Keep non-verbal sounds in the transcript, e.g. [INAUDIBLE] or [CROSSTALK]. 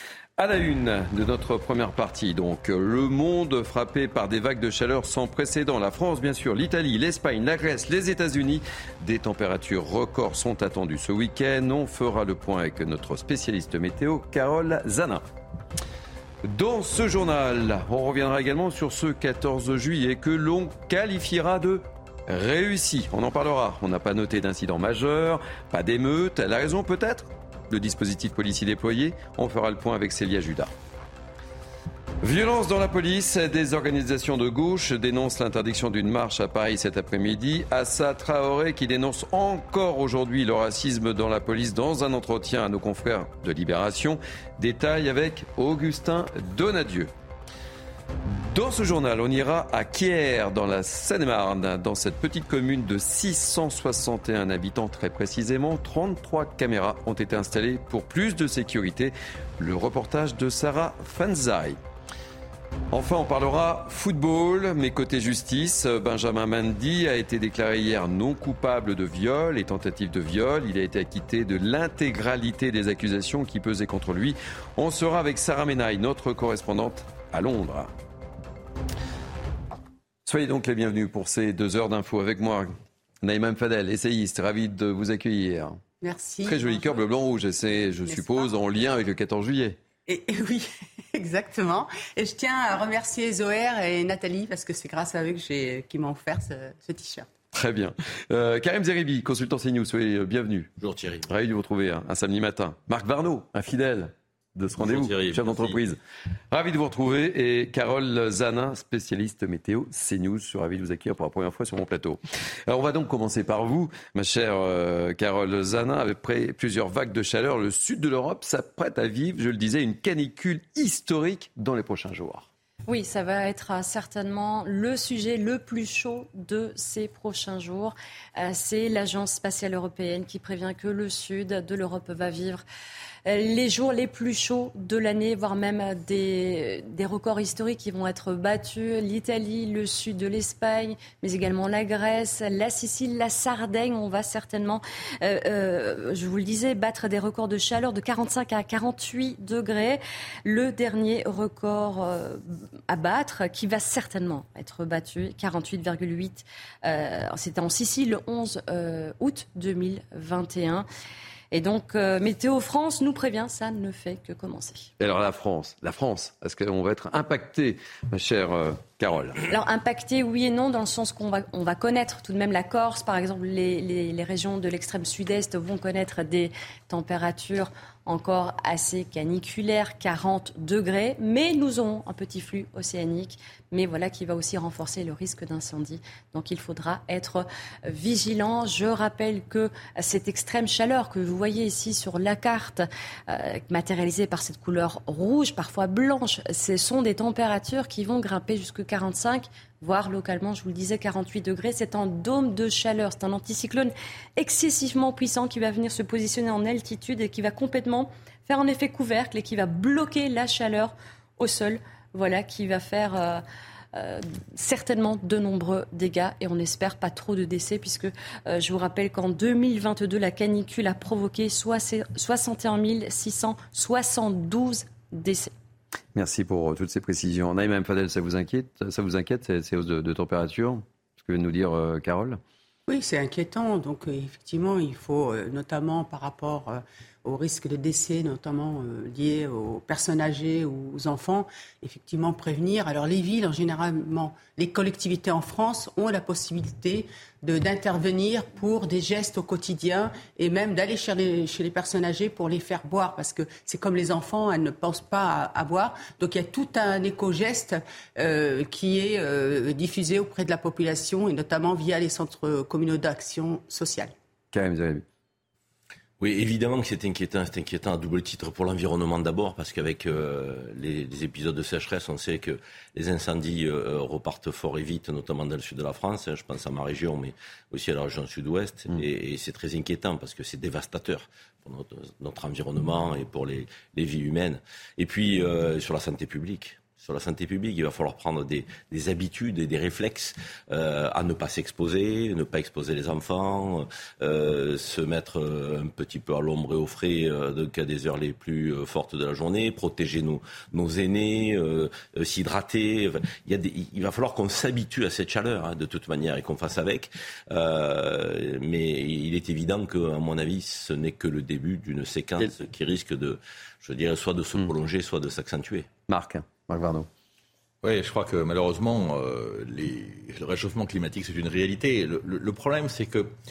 À la une de notre première partie, donc, le monde frappé par des vagues de chaleur sans précédent. La France, bien sûr, l'Italie, l'Espagne, la Grèce, les États-Unis. Des températures records sont attendues ce week-end. On fera le point avec notre spécialiste météo, Carole Zana. Dans ce journal, on reviendra également sur ce 14 juillet que l'on qualifiera de réussi. On en parlera. On n'a pas noté d'incident majeur, pas d'émeute. La raison peut-être? Le dispositif policier déployé. On fera le point avec Célia Judas. Violence dans la police, des organisations de gauche dénoncent l'interdiction d'une marche à Paris cet après-midi. Assa Traoré qui dénonce encore aujourd'hui le racisme dans la police dans un entretien à nos confrères de Libération. Détail avec Augustin Donadieu. Dans ce journal, on ira à Kier, dans la Seine-et-Marne, dans cette petite commune de 661 habitants très précisément. 33 caméras ont été installées pour plus de sécurité. Le reportage de Sarah Fanzai. Enfin, on parlera football, mais côté justice, Benjamin Mendy a été déclaré hier non coupable de viol et tentative de viol. Il a été acquitté de l'intégralité des accusations qui pesaient contre lui. On sera avec Sarah Menaille, notre correspondante à Londres. Soyez donc les bienvenus pour ces deux heures d'infos avec moi. Naïma Fadel, essayiste, ravi de vous accueillir. Merci. Très joli cœur bleu, blanc, rouge. C'est, je suppose, en lien avec le 14 juillet. Et, oui, [LAUGHS] exactement. Et je tiens à remercier Zoher et Nathalie parce que c'est grâce à eux que qui m'ont offert ce, t-shirt. Très bien. Euh, Karim Zeribi, consultant CNews, soyez bienvenue. Bonjour Thierry. Ravi de vous retrouver un, un samedi matin. Marc Varno, un fidèle de ce rendez-vous, chef d'entreprise. Ravi de vous retrouver et Carole Zanin, spécialiste météo CNews. Je suis ravi de vous accueillir pour la première fois sur mon plateau. Alors on va donc commencer par vous, ma chère euh, Carole Zanin. Après plusieurs vagues de chaleur, le sud de l'Europe s'apprête à vivre, je le disais, une canicule historique dans les prochains jours. Oui, ça va être euh, certainement le sujet le plus chaud de ces prochains jours. Euh, c'est l'Agence spatiale européenne qui prévient que le sud de l'Europe va vivre les jours les plus chauds de l'année, voire même des, des, records historiques qui vont être battus. L'Italie, le sud de l'Espagne, mais également la Grèce, la Sicile, la Sardaigne. On va certainement, euh, euh, je vous le disais, battre des records de chaleur de 45 à 48 degrés. Le dernier record à battre, qui va certainement être battu, 48,8. C'était en Sicile le 11 août 2021. Et donc, euh, Météo France nous prévient, ça ne fait que commencer. Et alors la France, la France, est-ce qu'on va être impacté, ma chère euh, Carole Alors impacté, oui et non, dans le sens qu'on va, on va connaître tout de même la Corse, par exemple, les, les, les régions de l'extrême sud-est vont connaître des températures encore assez caniculaires, 40 degrés, mais nous aurons un petit flux océanique mais voilà qui va aussi renforcer le risque d'incendie. Donc il faudra être vigilant. Je rappelle que cette extrême chaleur que vous voyez ici sur la carte, euh, matérialisée par cette couleur rouge, parfois blanche, ce sont des températures qui vont grimper jusqu'à 45 voire localement, je vous le disais, 48 degrés. C'est un dôme de chaleur, c'est un anticyclone excessivement puissant qui va venir se positionner en altitude et qui va complètement faire un effet couvercle et qui va bloquer la chaleur au sol voilà, qui va faire euh, euh, certainement de nombreux dégâts et on espère pas trop de décès puisque euh, je vous rappelle qu'en 2022, la canicule a provoqué 61 672 décès. Merci pour toutes ces précisions. Naïm Fadel, ça vous inquiète, ça vous inquiète ces, hausses de, température Ce que vient de nous dire Carole? Oui, c'est inquiétant. Donc effectivement, il faut notamment par rapport au risque de décès, notamment euh, liés aux personnes âgées ou aux enfants, effectivement prévenir. Alors les villes, en généralement, les collectivités en France ont la possibilité d'intervenir pour des gestes au quotidien et même d'aller chez les, personnes âgées pour les faire boire parce que c'est comme les enfants, elles ne pensent pas à, boire. Donc il y a tout un éco-geste euh, qui est euh, diffusé auprès de la population et notamment via les centres communaux d'action sociale. Karim Oui, évidemment que c'est inquiétant. C'est inquiétant à double titre pour l'environnement d'abord, parce qu'avec euh, les, épisodes de sécheresse, on sait que les incendies euh, repartent fort et vite, notamment dans le sud de la France. Hein, je pense à ma région, mais aussi à la région sud-ouest. Mm. Et, c'est très inquiétant parce que c'est dévastateur pour notre, environnement et pour les, les vies humaines. Et puis, euh, sur la santé publique sur la santé publique. Il va falloir prendre des, habitudes et des réflexes euh, à ne pas s'exposer, ne pas exposer les enfants, euh, se mettre euh, un petit peu à l'ombre et au frais euh, cas des heures les plus fortes de la journée, protéger nos, nos aînés, s'hydrater. Il, y il, va falloir qu'on s'habitue à cette chaleur hein, de toute manière et qu'on fasse avec. mais il est évident que, à mon avis, ce n'est que le début d'une séquence qui risque de, je dirais, soit de se hmm. prolonger, soit de s'accentuer. Marc. Oui, je crois que malheureusement, euh, le réchauffement climatique, c'est une réalité. Le, problème, c'est que